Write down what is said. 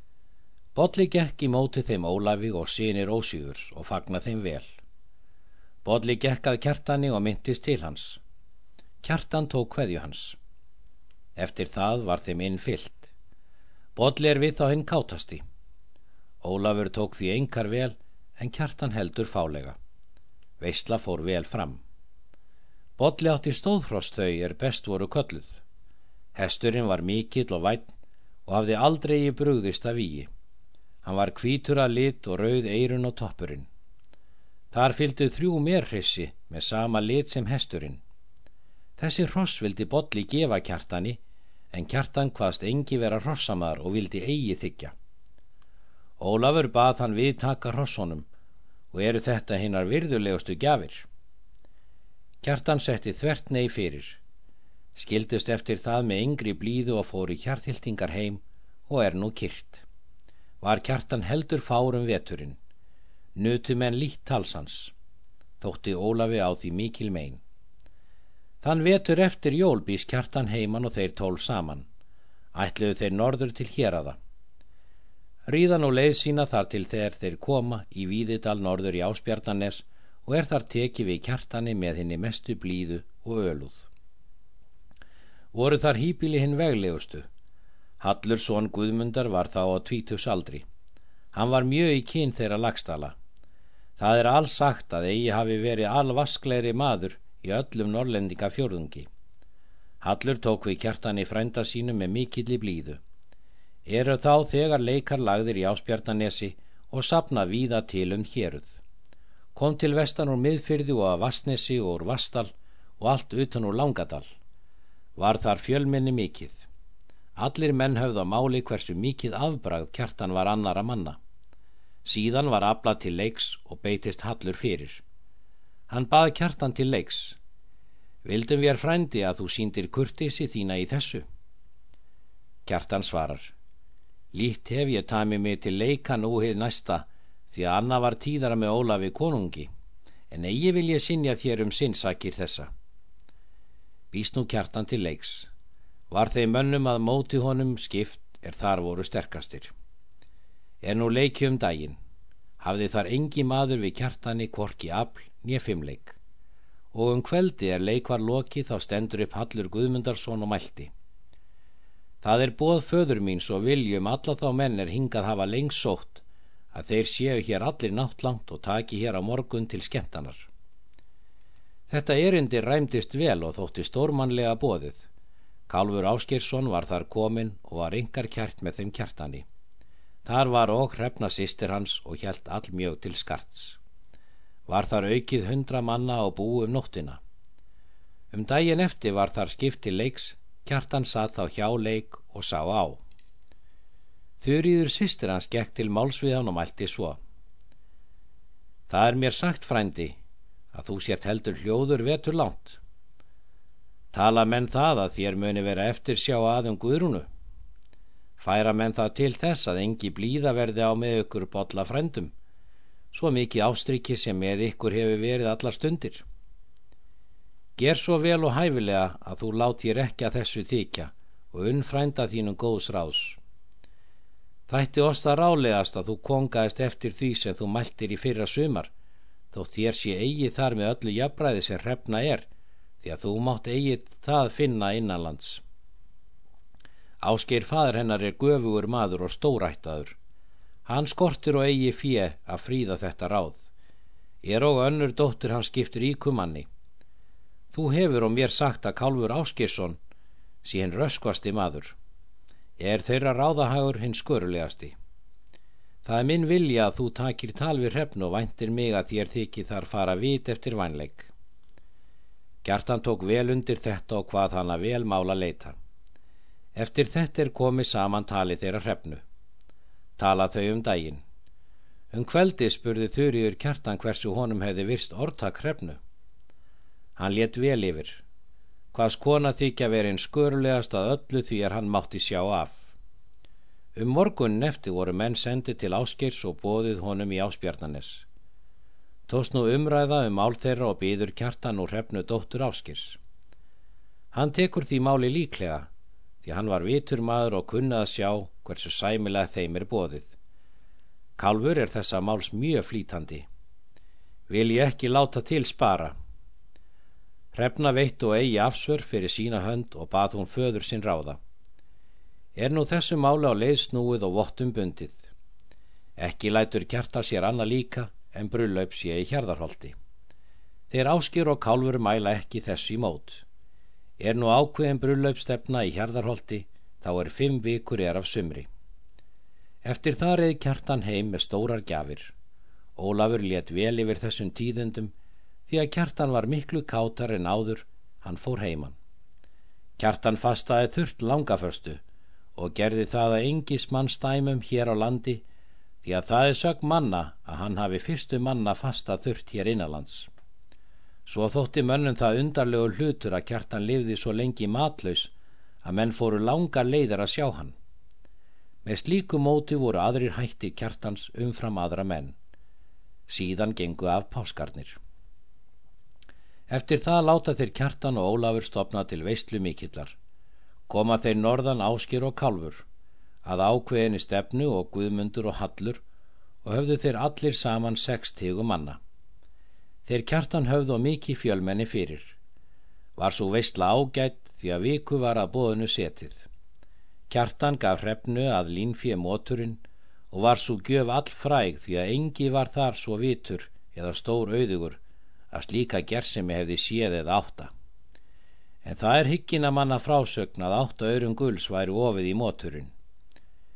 Bodli gekk í móti þeim Ólafi og sínir Ósífurs og fagna þeim vel. Bodli gekk að kjartani og myndist til hans. Kjartan tók hveðju hans. Eftir það var þeim inn fyllt. Bodli er við þá hinn kátasti. Ólafur tók því engar vel en kjartan heldur fálega. Veistla fór vel fram. Bodli átti stóðfrost þau er best voru kölluð. Hesturinn var mikill og vætt og hafði aldrei í brugðist af víi. Hann var kvítur að lit og rauð eirun og toppurinn. Þar fylgdu þrjú merhrissi með sama lit sem hesturinn. Þessi hross vildi Bodli gefa kjartani en kjartan hvaðst engi vera hrossamar og vildi eigi þykja. Ólafur bað hann við taka hrossonum og eru þetta hinnar virðulegustu gjafir. Kjartan setti þvert nei fyrir skildust eftir það með yngri blíðu og fóru kjarthildingar heim og er nú kyrt. Var kjartan heldur fárum veturinn, nutu menn lít talsans, þótti Ólafi á því mikil megin. Þann vetur eftir jól býst kjartan heiman og þeir tól saman, ætluðu þeir norður til hér aða. Ríðan og leið sína þar til þeir þeir koma í Víðidal norður í Áspjartanes og er þar tekið við kjartani með henni mestu blíðu og öluð voru þar hýpili hinn veglegustu. Hallur són Guðmundar var þá á tvítus aldri. Hann var mjög í kyn þeirra lagstala. Það er alls sagt að eigi hafi verið alvaskleiri maður í öllum norlendinga fjörðungi. Hallur tók við kjartan í frænda sínu með mikill í blíðu. Eru þá þegar leikar lagðir í áspjartanesi og sapna víða til um héruð. Kom til vestan úr miðfyrði og að Vastnesi og úr Vastal og allt utan úr Langadal var þar fjölminni mikið. Allir menn höfða máli hversu mikið afbragð kjartan var annara manna. Síðan var aflað til leiks og beitist hallur fyrir. Hann bað kjartan til leiks. Vildum við er frændi að þú síndir kurtisi þína í þessu? Kjartan svarar. Lít hef ég tæmi mig til leika nú heið næsta því að Anna var tíðara með Ólafi konungi en eigi vil ég sinja þér um sinnsakir þessa býst nú kjartan til leiks. Var þeim mönnum að móti honum skipt er þar voru sterkastir. Er nú leiki um daginn. Hafði þar engi maður við kjartani korki afl nýja fimmleik. Og um kveldi er leikvar loki þá stendur upp Hallur Guðmundarsson og mælti. Það er bóð föður mín svo viljum alla þá menn er hingað hafa lengs sótt að þeir séu hér allir náttlangt og taki hér á morgun til skemmtanar Þetta erindi ræmdist vel og þótti stórmannlega bóðið. Kálfur Áskirsson var þar komin og var yngar kjart með þeim kjartani. Þar var og hrefna sýstir hans og hjælt all mjög til skarts. Var þar aukið hundra manna á bú um nóttina. Um daginn eftir var þar skipt til leiks, kjartan satt á hjá leik og sá á. Þurriður sýstir hans gekk til málsviðan og mælti svo. Það er mér sagt, frændi, að þú sért heldur hljóður vetur langt. Tala menn það að þér muni vera eftir sjá aðum guðrúnu. Færa menn það til þess að engi blíða verði á með ykkur botla frendum, svo mikið ástriki sem með ykkur hefur verið allar stundir. Ger svo vel og hæfilega að þú látir ekki að þessu þykja og unnfrænda þínum góðs ráðs. Þætti osta rálegast að þú kongaðist eftir því sem þú mæltir í fyrra sumar, þó þér sé eigi þar með öllu jafnbræði sem hrefna er því að þú mátt eigi það finna innanlands. Áskeir fadur hennar er göfugur maður og stórættaður. Hann skortur og eigi fjö að fríða þetta ráð. Er og önnur dóttur hann skiptir íkumanni þú hefur og mér sagt að Kálfur Áskeirsson hinn röskvasti maður. Er þeirra ráðahagur hinn skörulegasti Það er minn vilja að þú takir tal við hrefn og væntir mig að þér þykir þar fara vit eftir vænleik. Gjartan tók vel undir þetta og hvað hann að vel mála leita. Eftir þetta er komið saman tali þeirra hrefnu. Tala þau um daginn. Um kveldi spurði þurriður kjartan hversu honum hefði virst orðtak hrefnu. Hann let vel yfir. Hvaðs kona þykja verið en skurlegast að öllu því er hann mátti sjá af. Um morgunin eftir voru menn sendið til áskeirs og bóðið honum í áspjarnanes. Tóst nú umræða um mál þeirra og býður kjartan og hrefnu dóttur áskeirs. Hann tekur því máli líklega, því hann var vitur maður og kunnað að sjá hversu sæmilega þeim er bóðið. Kálfur er þessa máls mjög flítandi. Vil ég ekki láta til spara. Hrefna veitt og eigi afsvör fyrir sína hönd og bað hún föður sinn ráða. Er nú þessu máli á leiðsnúið og vottum bundið. Ekki lætur kjarta sér annað líka en brullaup sé í hjarðarholti. Þeir áskir og kálfur mæla ekki þessu í mót. Er nú ákveðin brullaupstefna í hjarðarholti þá er fimm vikur er af sumri. Eftir það reyði kjartan heim með stórar gjafir. Ólafur let vel yfir þessum tíðendum því að kjartan var miklu kátar en áður hann fór heiman. Kjartan fastaði þurft langaförstu og gerði það að engis mann stæmum hér á landi því að það er sög manna að hann hafi fyrstu manna fasta þurft hér innanlands. Svo þótti mönnum það undarlegu hlutur að kjartan lifði svo lengi matlaus að menn fóru langa leiðar að sjá hann. Með slíku móti voru aðrir hætti kjartans umfram aðra menn. Síðan gengu af páskarnir. Eftir það láta þeir kjartan og Ólafur stopna til veistlu mikillar. Koma þeir norðan áskir og kálfur að ákveðinni stefnu og guðmundur og hallur og höfðu þeir allir saman sex tígu manna. Þeir kjartan höfðu og mikið fjölmenni fyrir. Var svo veistla ágætt því að viku var að bóðinu setið. Kjartan gaf hrefnu að línfið móturinn og var svo gjöf all fræg því að engi var þar svo vitur eða stór auðugur að slíka gersemi hefði séð eða átta. En það er higgin að manna frásögn að átta örum gulls væri ofið í móturinn.